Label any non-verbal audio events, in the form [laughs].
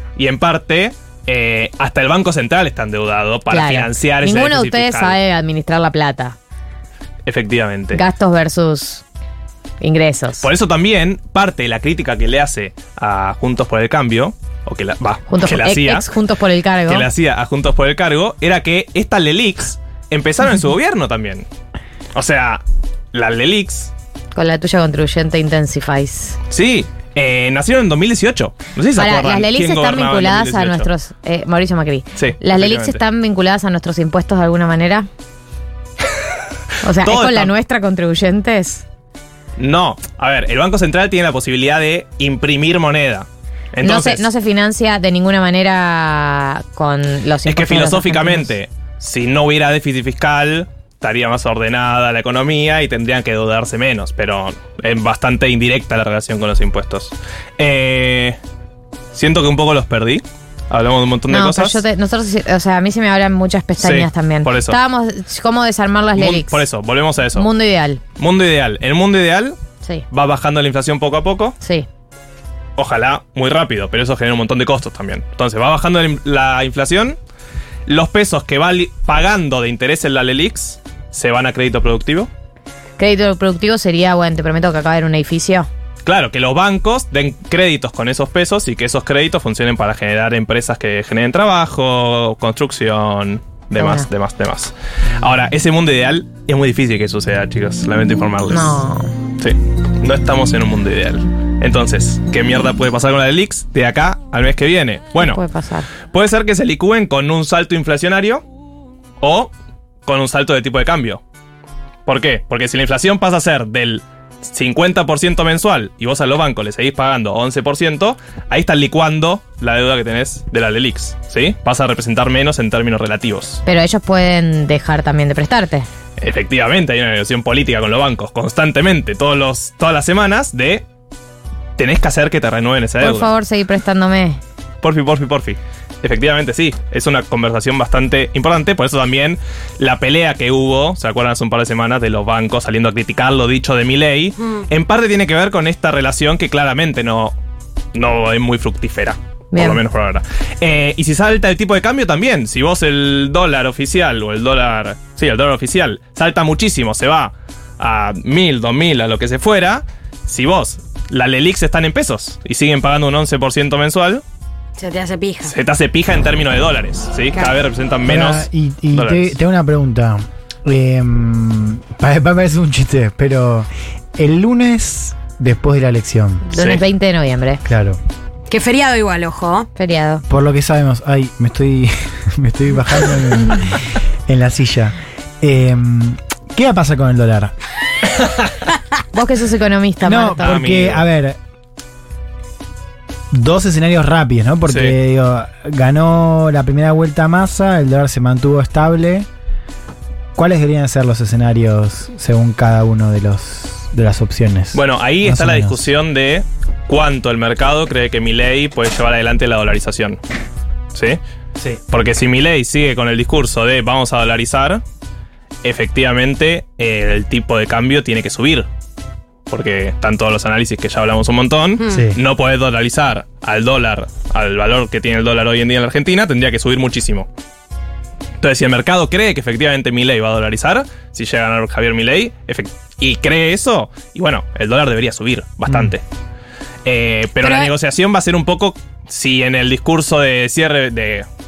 y en parte... eh, hasta el Banco Central está endeudado para Claro. financiar ese Ninguno de déficit ustedes fiscal. sabe administrar la plata. Efectivamente. Gastos versus ingresos. Por eso también parte de la crítica que le hace a Juntos por el Cambio, o que la, va, juntos, que la ex- hacía, ex juntos por el cargo. que la hacía a Juntos por el Cargo, era que estas Lelix empezaron [laughs] en su gobierno también. O sea, las Lelix, Con la tuya contribuyente intensifies. sí, eh, nacieron en 2018. No sé si se Ahora, acuerdan las LELIX quién están gobernaba en vinculadas a 2018. nuestros. eh, Mauricio Macri. Sí, ¿Las LELIX efectivamente. están vinculadas a nuestros impuestos de alguna [laughs] manera? O sea, ¿es Todo con la está- nuestra contribuyentes? No, a ver, el Banco Central tiene la posibilidad de imprimir moneda. Entonces, no, se, no se financia de ninguna manera con los impuestos. Es que de los argentinos. filosóficamente, si no hubiera déficit fiscal, estaría más ordenada la economía y tendrían que dudarse menos, pero es bastante indirecta la relación con los impuestos. Eh, siento que un poco los perdí. Hablamos de un montón de No, pero cosas. yo te- nosotros, o sea, a mí se me abren muchas pestañas Sí, también. por eso. Estábamos, ¿cómo desarmar las Mun- LELIX? Por eso, volvemos a eso. Mundo, Mundo ideal. ideal. En el mundo ideal Sí, va bajando la inflación poco a poco. sí. Ojalá muy rápido, pero eso genera un montón de costos también. Entonces va bajando la in- la inflación. Los pesos que va li- pagando de interés en la Lelix se van a crédito productivo. Crédito productivo sería, bueno, te prometo que acaba de haber un edificio. Claro, que los bancos den créditos con esos pesos y que esos créditos funcionen para generar empresas que generen trabajo, construcción, demás, Ah. demás, demás. Ahora, ese mundo ideal es muy difícil que suceda, chicos. Lamento informarles. No. Sí, no estamos en un mundo ideal. Entonces, ¿qué mierda puede pasar con la del Ix de acá al mes que viene? Bueno, Puede pasar. puede ser que se licúen con un salto inflacionario o con un salto de tipo de cambio. ¿Por qué? Porque si la inflación pasa a ser del 50% mensual y vos a los bancos le seguís pagando 11%, ahí estás licuando la deuda que tenés de la Lelix, ¿sí? Vas a representar menos en términos relativos. Pero ellos pueden dejar también de prestarte. Efectivamente, hay una negociación política con los bancos constantemente, todos los, todas las semanas, de tenés que hacer que te renueven esa deuda. Por favor, seguir prestándome. Porfi, porfi, porfi. Efectivamente, sí. Es una conversación bastante importante. Por eso también la pelea que hubo, ¿se acuerdan hace un par de semanas? De los bancos saliendo a criticar lo dicho de Milei. En parte tiene que ver con esta relación que claramente no, no es muy fructífera. Bien. Por lo menos por ahora. Eh, y si salta el tipo de cambio también. Si vos el dólar oficial o el dólar. Sí, el dólar oficial salta muchísimo, se va a mil, dos mil, a lo que se fuera. Si vos, la Lelix están en pesos y siguen pagando un 11% mensual, Se te hace pija. se te hace pija en términos de dólares, ¿sí? Cada vez representan menos Ahora, Ah, y y te, dólares. tengo una pregunta. Eh, pa- pa- parece un chiste, pero el lunes después de la elección, Lunes Sí. 20 de noviembre. claro. Que feriado igual, ojo. Feriado. Por lo que sabemos, ay, me estoy, [laughs] me estoy bajando en, en la silla. Eh, ¿Qué va a pasar con el dólar? Vos que sos economista, no, Marta. porque, Amigo. a ver. Dos escenarios rápidos, ¿no? Porque Sí. digo, ganó la primera vuelta Massa, el dólar se mantuvo estable. ¿Cuáles deberían ser los escenarios según cada uno de los de las opciones? Bueno, ahí Más está o la menos. discusión de cuánto el mercado cree que Milei puede llevar adelante la dolarización. ¿Sí? Sí. Porque si Milei sigue con el discurso de vamos a dolarizar, efectivamente eh, el tipo de cambio tiene que subir. Porque están todos los análisis que ya hablamos un montón. Sí. Mm. No podés dolarizar al dólar, al valor que tiene el dólar hoy en día en la Argentina, tendría que subir muchísimo. Entonces, si el mercado cree que efectivamente Milei va a dolarizar, si llega a ganar Javier Milei, efect- y cree eso, y bueno, el dólar debería subir bastante. Eh, pero, la Pero- negociación va a ser un poco si en el discurso de cierre de,